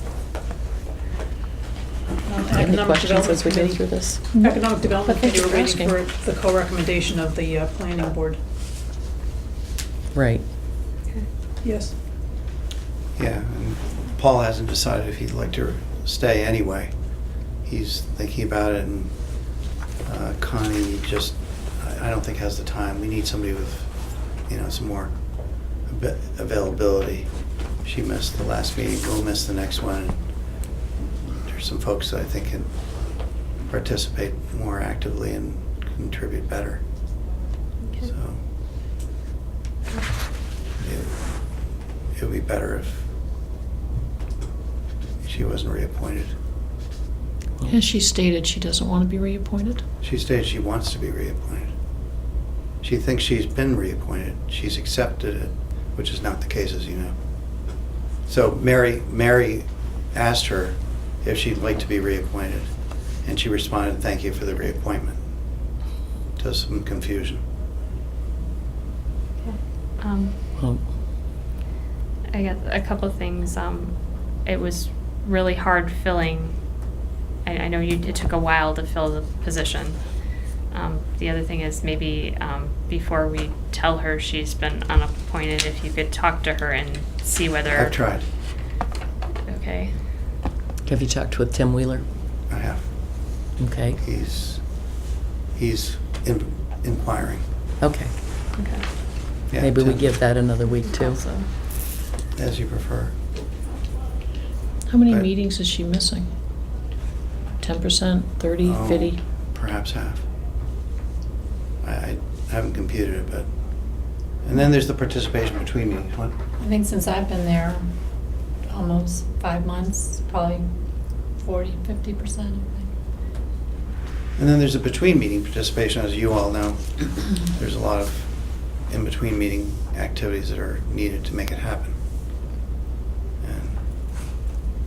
um, Any Economic questions as we go Development through this? Committee- Economic Development But thank Committee, you we're for waiting asking. for the co-recommendation of the uh, planning board. Right. Okay. Yes, Yeah, and Paul hasn't decided if he'd like to stay anyway. He's thinking about it, and uh, Connie just, I I don't think has the time. We need somebody with, you know, some more ab- availability. She missed the last meeting, we'll miss the next one. There's some folks that I think can participate more actively and contribute better, Okay. so. it- It would be better if she wasn't reappointed. Has she stated she doesn't want to be reappointed? She stated she wants to be reappointed. She thinks she's been reappointed. She's accepted it, which is not the case, as you know. So Mary, Mary asked her if she'd like to be reappointed, and she responded, "Thank you for the reappointment." To some confusion. Um, Well, I got a couple of things. Um, it was really hard filling. I, I know you, it took a while to fill the position. Um, the other thing is maybe um, before we tell her she's been unappointed, if you could talk to her and see whether. I've tried. Okay. Have you talked with Tim Wheeler? I have. Okay, He's he's in, inquiring. okay. Okay. Yeah, Maybe we Tim, give that another week too. Also, as you prefer. How many Right. meetings is she missing? Ten percent, thirty, Oh, fifty? Perhaps half. I, I haven't computed it, but, and then there's the participation between meetings. What, I think since I've been there, almost five months, probably 40, 50 percent. and then there's a between meeting participation, as you all know. There's a lot of in-between meeting activities that are needed to make it happen. And